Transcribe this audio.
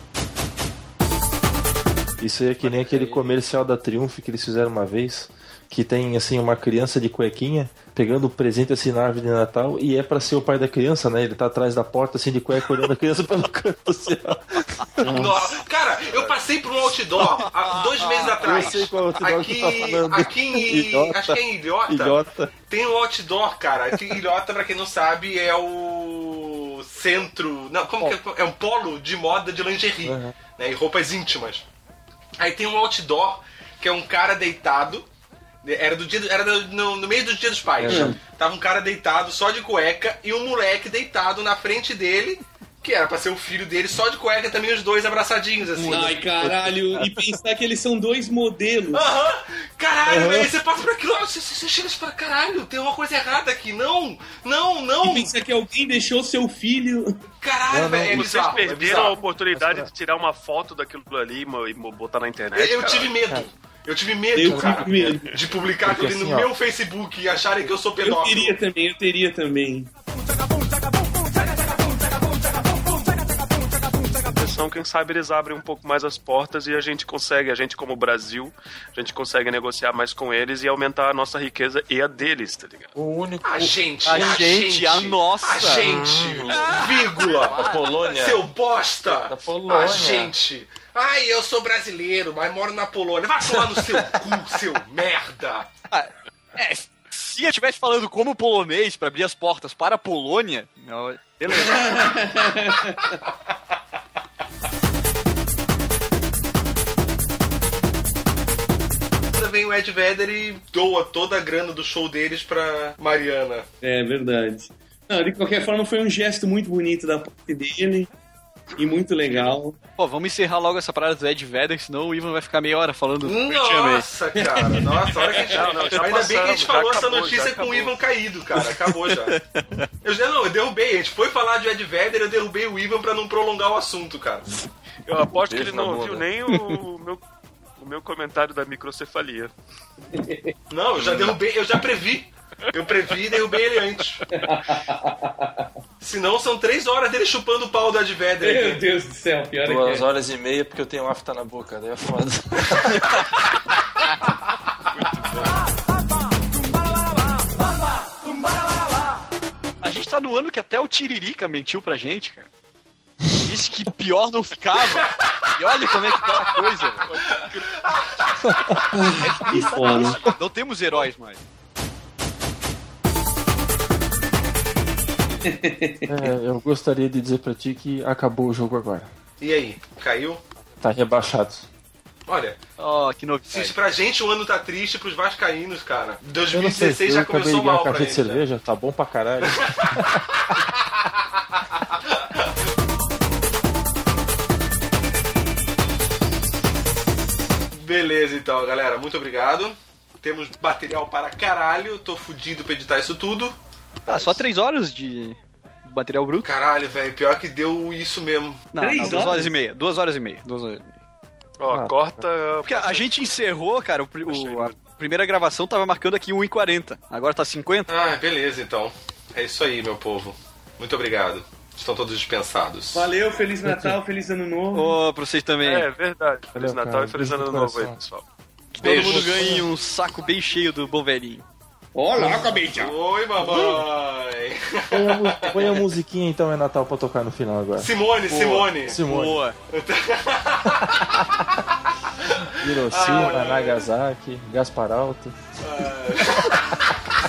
Isso aí é que nem aquele comercial da Triumph que eles fizeram uma vez, que tem assim uma criança de cuequinha pegando o presente assim na árvore de Natal e é pra ser o pai da criança, né? Ele tá atrás da porta assim de cueca olhando a criança pelo canto assim. Nossa, Cara, eu passei por um outdoor há dois meses atrás. Eu sei qual outdoor aqui, que tá aqui em. Ilhota. Acho que é em Ilhota. Ilhota. Tem um outdoor, cara. Aqui em Ilhota, pra quem não sabe, é o centro. Não, como que é? É um polo de moda de lingerie, Uhum. né? E roupas íntimas. Aí tem um outdoor que é um cara deitado. Era do dia era no, no meio do dia dos pais. Uhum. Tava um cara deitado só de cueca e um moleque deitado na frente dele, que era pra ser o filho dele, só de cueca também, os dois abraçadinhos, assim. Ai, caralho. E pensar que eles são dois modelos. Aham! Caralho, Aham. velho, você passa por aquilo, você, você chega e fala, caralho, tem uma coisa errada aqui, não, não, não! E pensar que alguém deixou seu filho. Caralho, velho, é Vocês é perderam bizarro. a oportunidade de tirar uma foto daquilo ali e botar na internet. Eu, eu tive medo. Eu tive medo, Eu cara, tive medo. de publicar Porque aquilo assim, no ó. meu Facebook e acharem que eu sou Eu pedófilo. teria também, eu teria também. Quem sabe eles abrem um pouco mais as portas e a gente consegue, a gente como Brasil, a gente consegue negociar mais com eles e aumentar a nossa riqueza e a deles, tá ligado? O único. A gente, A a, gente, a nossa. A gente, vírgula. Da Polônia. Seu bosta. Da Polônia. A gente. Ai, eu sou brasileiro, mas moro na Polônia. Vai tomar no seu cu, seu merda. É, se eu estivesse falando como polonês pra abrir as portas para a Polônia, não, beleza. Vem o Ed Vedder e doa toda a grana do show deles pra Mariana. É verdade. Não, de qualquer forma, foi um gesto muito bonito da parte dele e muito legal. Pô, vamos encerrar logo essa parada do Ed Vedder, senão o Ivan vai ficar meia hora falando. Nossa, cara. Nossa, a hora que a gente... Não, não, já Ainda bem que a gente falou essa acabou, notícia já com o. Ivan caído, cara. Acabou já. Eu já não, eu derrubei. A gente foi falar de Ed Vedder, eu derrubei o Ivan pra não prolongar o assunto, cara. Eu aposto que ele não ouviu nem o meu, o meu comentário da microcefalia. Não, eu já derrubei, eu já previ. Eu previ e derrubei ele antes. Senão são três horas dele chupando o pau do Ed Vedder. Meu aqui. Deus do céu, pior é Duas que é. horas e meia porque eu tenho afta na boca, daí é foda. A gente tá no ano que até o Tiririca mentiu pra gente, cara. Disse que pior não ficava. E olha como é que tá a coisa. Não temos heróis mais. É, eu gostaria de dizer pra ti que acabou o jogo agora. E aí, caiu? Tá rebaixado. Olha, Oh, que se novidade. isso pra gente o ano tá triste, pros vascaínos, cara. Eu não sei, 2016 eu já começou mal pra caixa de gente. né? cerveja, tá bom pra caralho. Beleza, então, galera. Muito obrigado. Temos material para caralho. Tô fudido pra editar isso tudo. Ah, só três horas de material bruto? Caralho, velho. Pior que deu isso mesmo. Não, Três não, duas horas? horas e meia. Duas horas e meia. Duas horas e meia. Ó, Ah, corta. Porque a gente encerrou, cara, o, o- a primeira gravação tava marcando aqui 1h40. Agora tá 50. Ah, beleza, então. É isso aí, meu povo. Muito obrigado. Estão todos dispensados. Valeu, Feliz Natal, Feliz Ano Novo. Ô, pra vocês também. É verdade. Feliz Valeu, Natal cara. e Feliz Beijo Ano no Novo aí, pessoal. Que todo Beijo. mundo ganhe um saco bem cheio do bom velhinho. Olá, Cabeça. Oi, mamãe. Põe a, põe a musiquinha então, é Natal pra tocar no final agora. Simone, Simone. Simone. Boa. Hiroshima, Nagasaki, Gaspar Alto.